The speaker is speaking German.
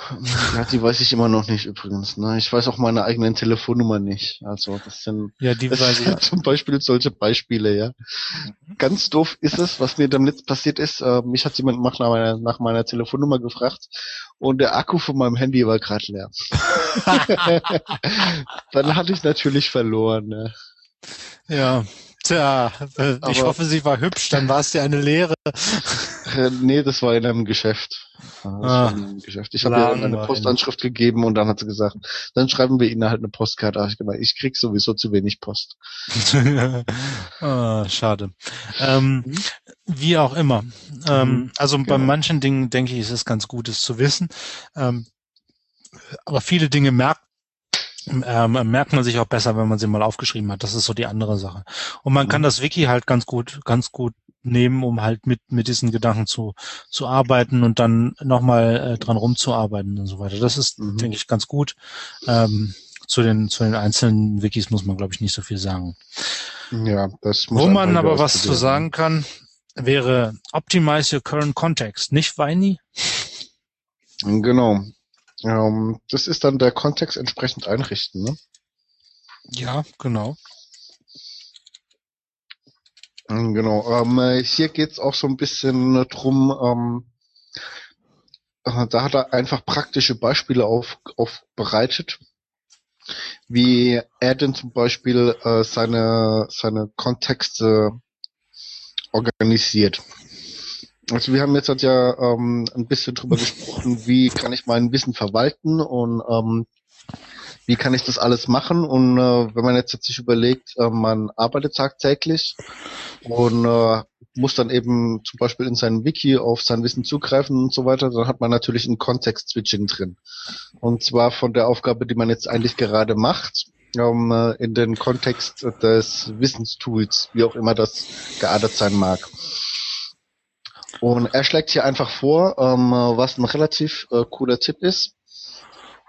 ja, die weiß ich immer noch nicht übrigens. Ne? Ich weiß auch meine eigenen Telefonnummer nicht. Also das sind ja, die das weiß ich. zum Beispiel solche Beispiele, ja. Ganz doof ist es, was mir damit passiert ist. Äh, mich hat jemand nach meiner, nach meiner Telefonnummer gefragt und der Akku von meinem Handy war gerade leer. Dann hatte ich natürlich verloren. Ne? Ja, tja, äh, ich hoffe, sie war hübsch, dann war es dir eine Lehre. Äh, nee, das war in einem Geschäft. Das Ah, in einem Geschäft. Ich habe ihr eine. Postanschrift gegeben und dann hat sie gesagt, dann schreiben wir Ihnen halt eine Postkarte. Ich gemeint, ich krieg sowieso zu wenig Post. ah, schade. Ähm, Mhm. wie auch immer. Ähm, Mhm, also bei genau. manchen Dingen denke ich, ist es ganz gut, es zu wissen. Ähm, aber viele Dinge merkt, ähm, merkt man sich auch besser, wenn man sie mal aufgeschrieben hat. Das ist so die andere Sache. Und man kann Mhm. das Wiki halt ganz gut, ganz gut nehmen, um halt mit, mit diesen Gedanken zu, zu arbeiten und dann nochmal äh, dran rumzuarbeiten und so weiter. Das ist, Mhm. denke ich, ganz gut. Ähm, zu den, zu den einzelnen Wikis muss man, glaube ich, nicht so viel sagen. Ja, das muss Wo man aber was zu ausprobieren. sagen kann, wäre Optimize your current context, nicht Weini? Genau. Ähm, das ist dann der Kontext entsprechend einrichten. Ne? Ja, genau. Mm, Genau. Ähm, äh, hier geht's auch so ein bisschen äh, drum, ähm, äh, da hat er einfach praktische Beispiele auf, aufbereitet, wie er denn zum Beispiel äh, seine, seine Kontexte organisiert. Also wir haben jetzt halt ja ähm, ein bisschen drüber gesprochen, wie kann ich mein Wissen verwalten und ähm, wie kann ich das alles machen? Und äh, wenn man jetzt, jetzt sich überlegt, äh, man arbeitet tagtäglich und äh, muss dann eben zum Beispiel in seinem Wiki auf sein Wissen zugreifen und so weiter, dann hat man natürlich ein Kontext-Switching drin. Und zwar von der Aufgabe, die man jetzt eigentlich gerade macht, ähm, äh, in den Kontext des Wissenstools, wie auch immer das geadert sein mag. Und er schlägt hier einfach vor, ähm, äh, was ein relativ äh, cooler Tipp ist,